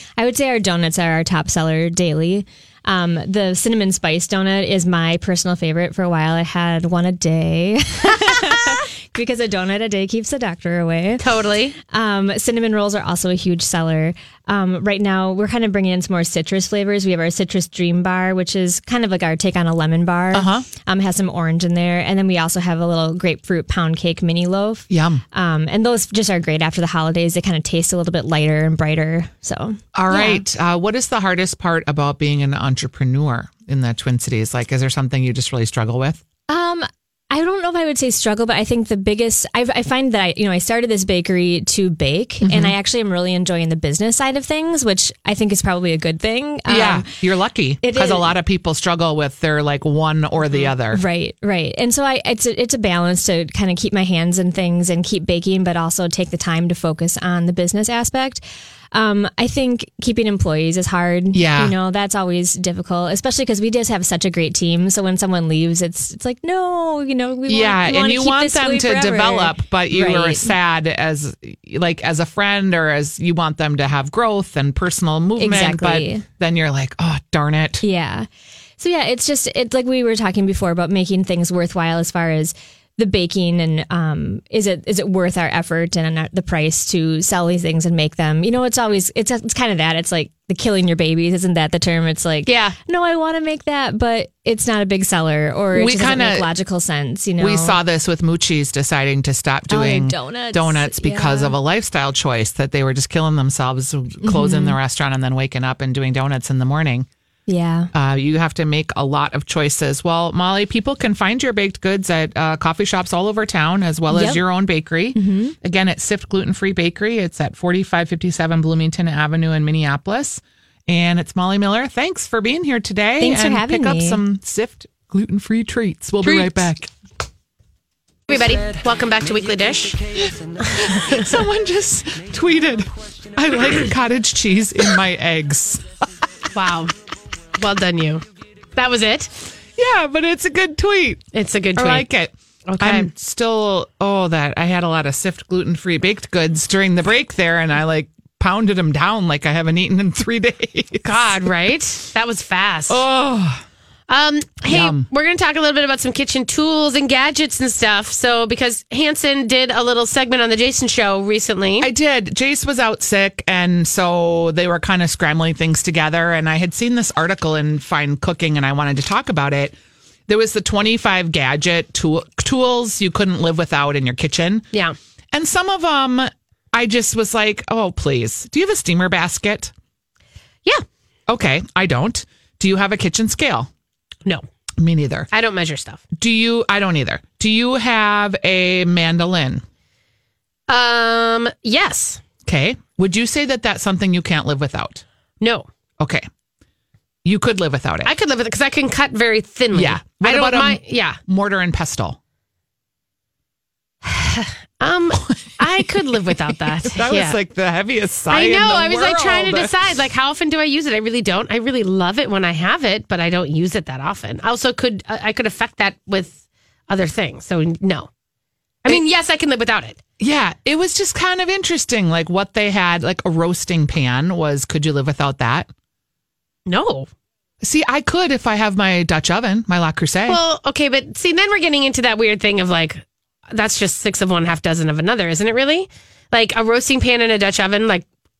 I would say our donuts are our top seller daily. Um, the cinnamon spice donut is my personal favorite for a while. I had one a day because a donut a day keeps the doctor away. Totally. Um, cinnamon rolls are also a huge seller. Um, right now, we're kind of bringing in some more citrus flavors. We have our citrus dream bar, which is kind of like our take on a lemon bar. Uh-huh. Um, has some orange in there, and then we also have a little grapefruit pound cake mini loaf. Yum. Um, and those just are great after the holidays. They kind of taste a little bit lighter and brighter. So All right. Uh, what is the hardest part about being an entrepreneur in the Twin Cities? Like, is there something you just really struggle with? Um, I don't know if I would say struggle, but I think the biggest I, I find that I, you know, I started this bakery to bake, and Mm-hmm. I actually am really enjoying the business side of things, which I think is probably a good thing. Um, you're lucky it because a is- lot of people struggle with their like one or the other. Right, right. And so I it's a, it's a balance to kind of keep my hands in things and keep baking but also take the time to focus on the business aspect. Um, I think keeping employees is hard. Yeah. You know, that's always difficult, especially because we just have such a great team. So when someone leaves, it's it's like, no, you know, we Yeah, want, we and you keep want this them way to forever. develop, but you are Right. sad as like as a friend or as you want them to have growth and personal movement. Exactly. But then you're like, oh darn it. Yeah. So yeah, it's just it's like we were talking before about making things worthwhile as far as the baking and um, is it is it worth our effort and uh, the price to sell these things and make them? You know, it's always it's it's kind of that. It's like the killing your babies, isn't that the term? It's like Yeah. no, I want to make that, but it's not a big seller or it We just doesn't kinda- make logical sense. You know, We saw this with Moochie's deciding to stop Oh, their doing donuts, because yeah. of a lifestyle Mm-hmm. choice that they were just killing themselves, closing the restaurant and then waking up and doing donuts in the morning. Yeah. Uh, you have to make a lot of choices. Well, Molly, people can find your baked goods at uh, coffee shops all over town, as well as Yep. Mm-hmm. your own bakery. Again, at Sift Gluten Free Bakery. It's at 4557 Bloomington Avenue in Minneapolis. And it's Molly Miller. Thanks for being here today. Thanks for and having pick up me. some Sift Gluten Free treats. We'll be Treats. right back. Everybody, welcome back to Weekly Dish. Someone just tweeted, I like cottage cheese in my eggs. Wow. Well done, you. That was it. Yeah, but it's a good tweet. It's a good I tweet. like it. Okay. I'm still oh that I had a lot of sift gluten free baked goods during the break there, and I like pounded them down like I haven't eaten in three days. God, right? That was fast. Oh, Um, hey, Yum. we're going to talk a little bit about some kitchen tools and gadgets and stuff. So, because Hanson did a little segment on the Jason show recently. I did. Jace was out sick, and so they were kind of scrambling things together. And I had seen this article in Fine Cooking, and I wanted to talk about it. There was the 25 gadget tool, tools you couldn't live without in your kitchen. yeah. And some of them, I just was like, oh, please. Do you have a steamer basket? Yeah. Okay, I don't. Do you have a kitchen scale? No, Me neither. I don't measure stuff. Do you? I don't either. Do you have a mandolin? Um, yes. Okay. Would you say that that's something you can't live without? No. Okay. You could live without it. I could live with it because I can cut very thinly. Yeah. I What don't about um, a- mind. yeah. Mortar and pestle. Um, I could live without that. That yeah. was like the heaviest sigh. I in know. the I was like trying to world. decide, like, how often do I use it? I really don't. I really love it when I have it, but I don't use it that often. I Also, could uh, I I could affect that with other things? So no. I mean, yes, I can live without it. Yeah, it was just kind of interesting. Like what they had, like a roasting pan was. Could you live without that? No. See, I could if I have my Dutch oven, my La Crusade. Well, okay, but see, then we're getting into that weird thing of like, that's just six of one, half dozen of another, isn't it? Really, like a roasting pan and a Dutch oven, like.